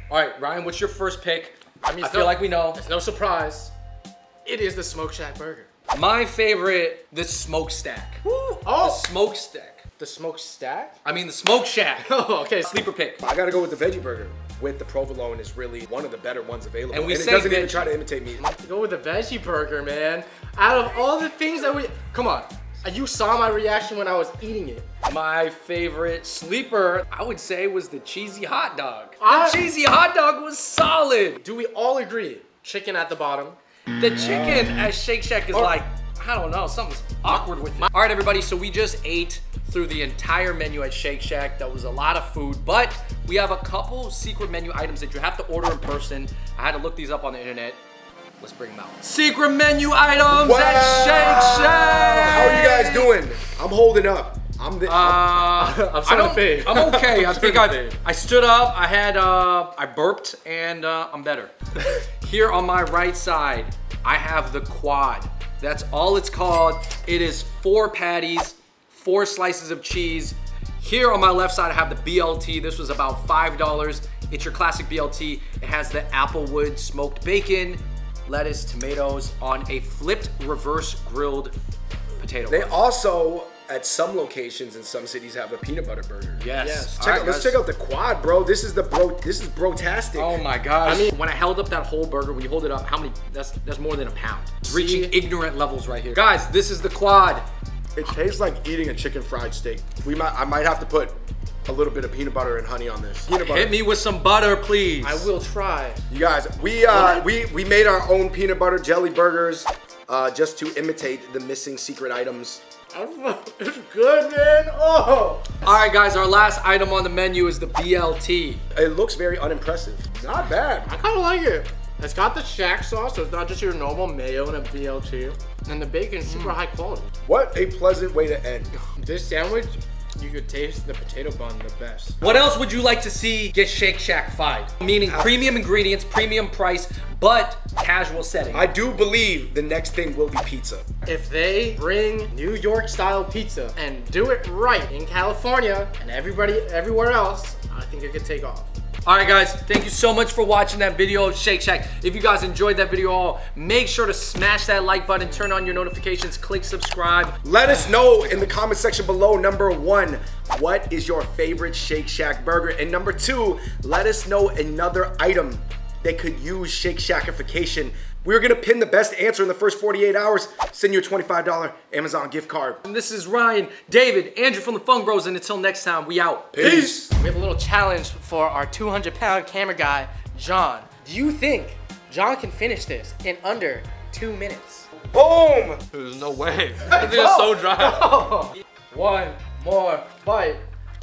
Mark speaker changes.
Speaker 1: All right, Ryan, what's your first pick? I,
Speaker 2: mean, I
Speaker 1: feel
Speaker 2: so-
Speaker 1: like we know.
Speaker 2: It's no surprise. It is the Smoke Shack burger.
Speaker 1: My favorite, the smokestack.
Speaker 2: Oh,
Speaker 1: The smokestack.
Speaker 2: The smoke stack?
Speaker 1: I mean the smoke shack.
Speaker 2: Oh, okay.
Speaker 1: Sleeper pick.
Speaker 3: I gotta go with the veggie burger. With the provolone is really one of the better ones available.
Speaker 1: And we
Speaker 3: it
Speaker 1: say
Speaker 3: doesn't even try to imitate meat.
Speaker 2: Go with the veggie burger, man. Out of all the things that we, come on. You saw my reaction when I was eating it.
Speaker 1: My favorite sleeper, I would say, was the cheesy hot dog.
Speaker 2: I-
Speaker 1: the cheesy hot dog was solid.
Speaker 2: Do we all agree? Chicken at the bottom.
Speaker 1: The chicken at Shake Shack is
Speaker 2: Or-
Speaker 1: like, I don't know, something's awkward with it. All right, everybody, so we just ate through the entire menu at Shake Shack. That was a lot of food, but we have a couple secret menu items that you have to order in person. I had to look these up on the internet. Let's bring them out. Secret menu items at Shake Shack.
Speaker 3: How are you guys doing? I'm holding up. I'm I'm the.
Speaker 1: Uh,
Speaker 2: I'm
Speaker 1: I
Speaker 2: starting
Speaker 1: don't.
Speaker 2: to fade.
Speaker 1: I'm okay. I
Speaker 2: I'm
Speaker 1: think I
Speaker 2: to.
Speaker 1: I stood up. I had uh I burped and uh, I'm better. Here on my right side, I have the quad. That's all it's called. It is four patties, four slices of cheese. Here on my left side, I have the BLT. This was about five dollars. It's your classic BLT. It has the applewood smoked bacon, lettuce, tomatoes on a flipped reverse grilled potato.
Speaker 3: They also at some locations in some cities have a peanut butter burger.
Speaker 1: yes.
Speaker 2: Yes.
Speaker 3: Check
Speaker 1: right,
Speaker 3: out, let's check out the quad, bro. This is the bro. This is brotastic.
Speaker 1: Oh my gosh.
Speaker 2: I mean-
Speaker 1: when I held up that whole burger, when you hold it up, how many, that's that's more than a pound. It's
Speaker 2: See?
Speaker 1: reaching ignorant levels right here. Guys, this is the quad.
Speaker 3: It tastes like eating a chicken fried steak. We might. I might have to put a little bit of peanut butter and honey on this. Peanut butter.
Speaker 1: Hit me with some butter, please.
Speaker 2: I will try.
Speaker 3: You guys, we uh, we we made our own peanut butter jelly burgers, uh, just to imitate the missing secret items.
Speaker 2: It's good, man. Oh.
Speaker 1: All right, guys, our last item on the menu is the BLT.
Speaker 3: It looks very unimpressive. Not bad.
Speaker 2: I kind of like it. It's got the shack sauce, so it's not just your normal mayo and a BLT. And the bacon's super high quality.
Speaker 3: What a pleasant way to end.
Speaker 2: This sandwich, you could taste the potato bun the best.
Speaker 1: What else would you like to see get Shake Shack fied? Meaning premium ingredients, premium price, but casual setting.
Speaker 3: I do believe the next thing will be pizza.
Speaker 2: If they bring New York style pizza and do it right in California and everybody everywhere else, I think it could take off.
Speaker 1: All right, guys, thank you so much for watching that video of Shake Shack. If you guys enjoyed that video all, make sure to smash that like button, turn on your notifications, click subscribe.
Speaker 3: Let us know in the comment section below. Number one, what is your favorite Shake Shack burger? And number two, let us know another item that could use Shake Shackification. We're gonna pin the best answer in the first 48 hours. Send you a $25 Amazon gift card.
Speaker 1: And this is Ryan, David, Andrew from the Fung Bros, and until next time, we out.
Speaker 3: Peace.
Speaker 2: We have a little challenge for our 200 pound camera guy, John. Do you think John can finish this in under two minutes?
Speaker 3: Boom.
Speaker 2: There's no way. It's is so dry. One more bite.